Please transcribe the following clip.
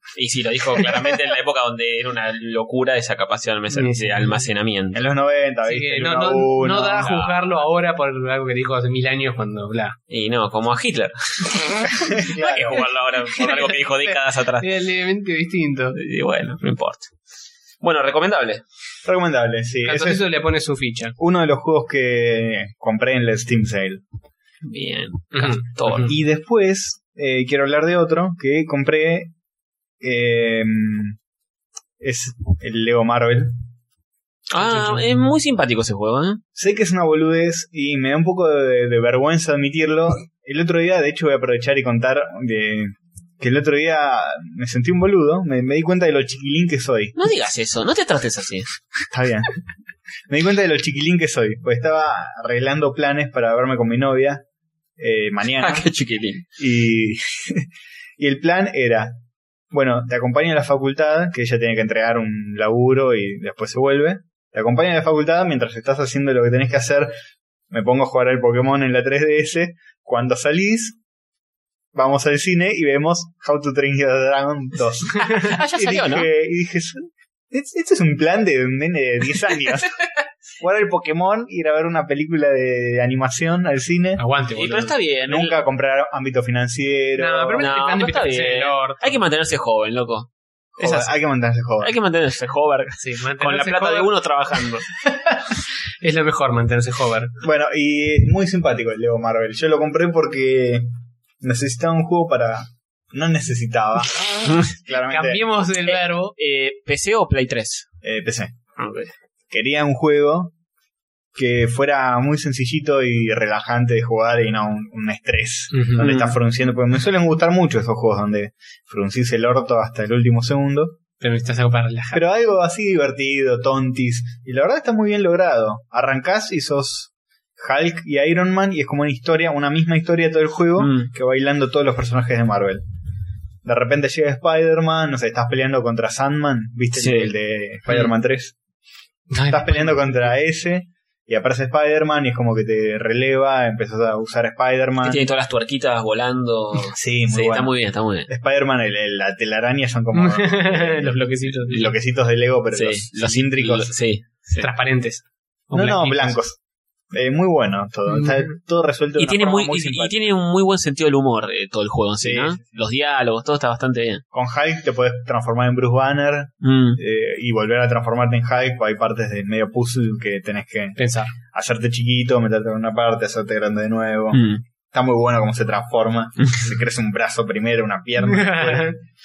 Y sí, lo dijo claramente en la época donde era una locura esa capacidad de almac- Sí, sí. de almacenamiento. En los 90, Así ¿viste? que El no, uno a no, uno. no da a no. juzgarlo ahora por algo que dijo hace mil años cuando bla. Y no, como a Hitler. No hay que Claro. jugarlo ahora por algo que dijo décadas atrás. Era levemente distinto. Y bueno, no importa. Bueno, recomendable. Recomendable, sí. Eso Entonces es eso le pone su ficha. uno de los juegos que compré en la Steam Sale. Bien. Ujú. Todo. Ujú. Y después eh, quiero hablar de otro que compré. eh, es el Lego Marvel. Ah, es muy simpático ese juego, ¿eh? Sé que es una boludez y me da un poco de, de vergüenza admitirlo. El otro día, de hecho, voy a aprovechar y contar de que el otro día me sentí un boludo. Me, me di cuenta de lo chiquilín que soy. No digas eso, no te trates así. Está bien. Me di cuenta de lo chiquilín que soy. Pues estaba arreglando planes para verme con mi novia eh, mañana. Ah, qué chiquitín. Y, y el plan era, bueno, te acompaña a la facultad, que ella tiene que entregar un laburo y después se vuelve. Te acompaña a la facultad mientras estás haciendo lo que tenés que hacer. Me pongo a jugar al Pokémon en la 3DS. Cuando salís, vamos al cine y vemos How to Train Your Dragon 2. Ah, ya y, salió, dije, ¿no? y dije, "Su- es- este es un plan de un nene de 10 años. jugar al Pokémon, ir a ver una película de animación al cine. Aguante, Y, boludo. pero está bien. Ah, el- Nunca comprar ámbito financiero. No, pero, No, están pero de está pitarse bien. el orto. Hay que mantenerse joven, loco. Es Joder, así. hay que mantenerse joven. Hay que mantenerse joven Sí, con la mantenerse plata de joven uno trabajando. Es lo mejor mantenerse hover. Bueno, y muy simpático el Lego Marvel. Yo lo compré porque necesitaba un juego para. No necesitaba, claramente. Cambiemos el Eh. verbo. Eh, ¿PC o Play 3? Eh, PC. Quería un juego que fuera muy sencillito y relajante de jugar y no un, un estrés. Donde Mm. estás frunciendo, porque me suelen gustar mucho esos juegos donde fruncís el orto hasta el último segundo. Pero necesitas algo para relajar. Pero algo así divertido, tontis. Y la verdad está muy bien logrado. Arrancás y sos Hulk y Iron Man y es como una historia, una misma historia todo el juego, Mm. que bailando todos los personajes de Marvel. De repente llega Spider-Man, no sé, estás peleando contra Sandman, ¿viste Sí. Mm. el de Spider-Man 3? Ay, Estás peleando contra ese y aparece Spider-Man y es como que te releva, empezás a usar a Que Spider-Man. tiene todas las tuerquitas volando. Sí, muy sí, bueno. está muy bien, está muy bien. Spider-Man, el- el- la telaraña son como los bloquecitos loquecitos de Lego, pero Sí, los, los cíndricos. Lo- Sí. transparentes. O No, no, blanquitos. blancos. Eh, muy bueno todo. Está Mm. todo resuelto de Y una tiene, forma muy, muy y- y, simpática. tiene un muy buen sentido del humor eh, todo el juego en sí, Sí, ¿no? sí, sí. Los diálogos, todo está bastante bien. Con Hulk te puedes transformar en Bruce Banner Mm. eh, y volver a transformarte en Hulk. Hay partes de medio puzzle que tenés que Pensar. hacerte chiquito, meterte en una parte, hacerte grande de nuevo. Mm. Está muy bueno cómo se transforma. se crece un brazo primero, una Ah, pierna. después.